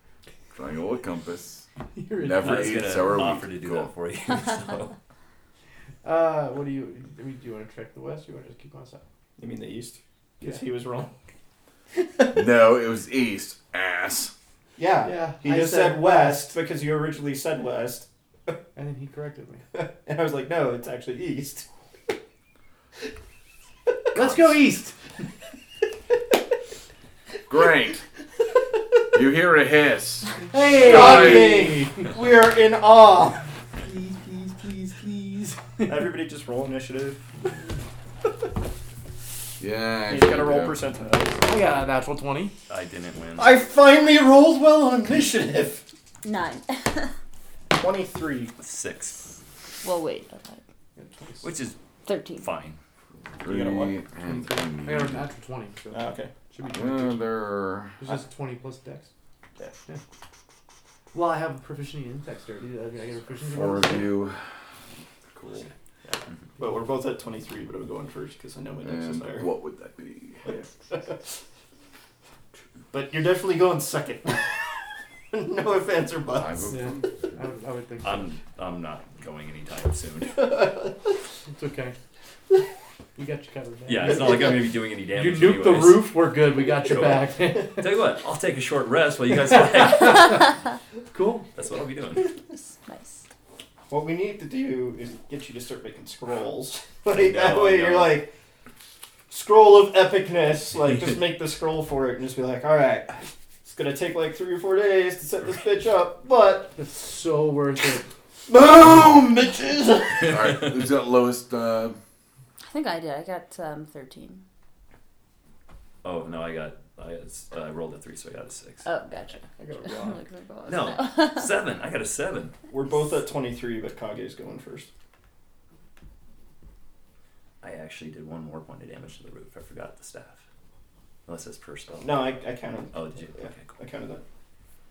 Drawing a little compass. You're in- Never I was eat gonna sour offer to wheat. do Cool. that for you. So. Uh, what do you, I mean, do you want to trek the west or you want to just keep going south? You mean the east? Because Yeah. he was wrong. no, it was east. Ass. Yeah. Yeah. He I just said, west because you originally said west, And then he corrected me. and I was like, no, it's actually east. Let's go east. Great. you hear a hiss. Hey. Shocking! we are in awe. Please, please, please, please. Everybody just roll initiative. Yeah. He's got to you roll uh, do. percentile. I got a natural 20. I didn't win. I finally rolled well on initiative. nine. 23. Six, well, wait. I lied. which is Thirteen. fine. Three You got a what? and I got a natural 20. So Ah, okay. should be 22. another. It's just 20 plus dex. Yeah. Well, I have a proficiency in dexterity. I mean, I get a proficiency in Four of you. Cool. Yeah. But we're both at 23, but I'm going first because I know my next is And higher. what would that be? But you're definitely going second. no offense or buts. Five Yeah, of I would, I would think so. I'm I'm not going anytime soon. it's okay. You got you covered. man. Yeah, it's not like I'm gonna be doing any You damage. nuke the anyways. roof, we're good. We got your Cool. back. Tell you what, I'll take a short rest while you guys play. cool. That's what I'll be doing. Nice. What we need to do is get you to start making scrolls. like, that know, way I know. you're like, scroll of epicness. Like, just make the scroll for it and just be like, all right, it's going to take like three or four days to set this bitch up, but That's so worth it. boom, bitches! All right, who's got lowest? Uh, I think I did. I got um, thirteen. Oh no, I got I, it's- I rolled a three, so I got a six. Oh, gotcha. I got a gotcha. block. Like, oh, we're both- No, seven. I got a seven. We're both at 23, but Kage's going first. I actually did one more point of damage to the roof. I forgot the staff. Unless it's per spell. No, I, I counted. Oh, did you? Yeah, Okay, cool. I counted that.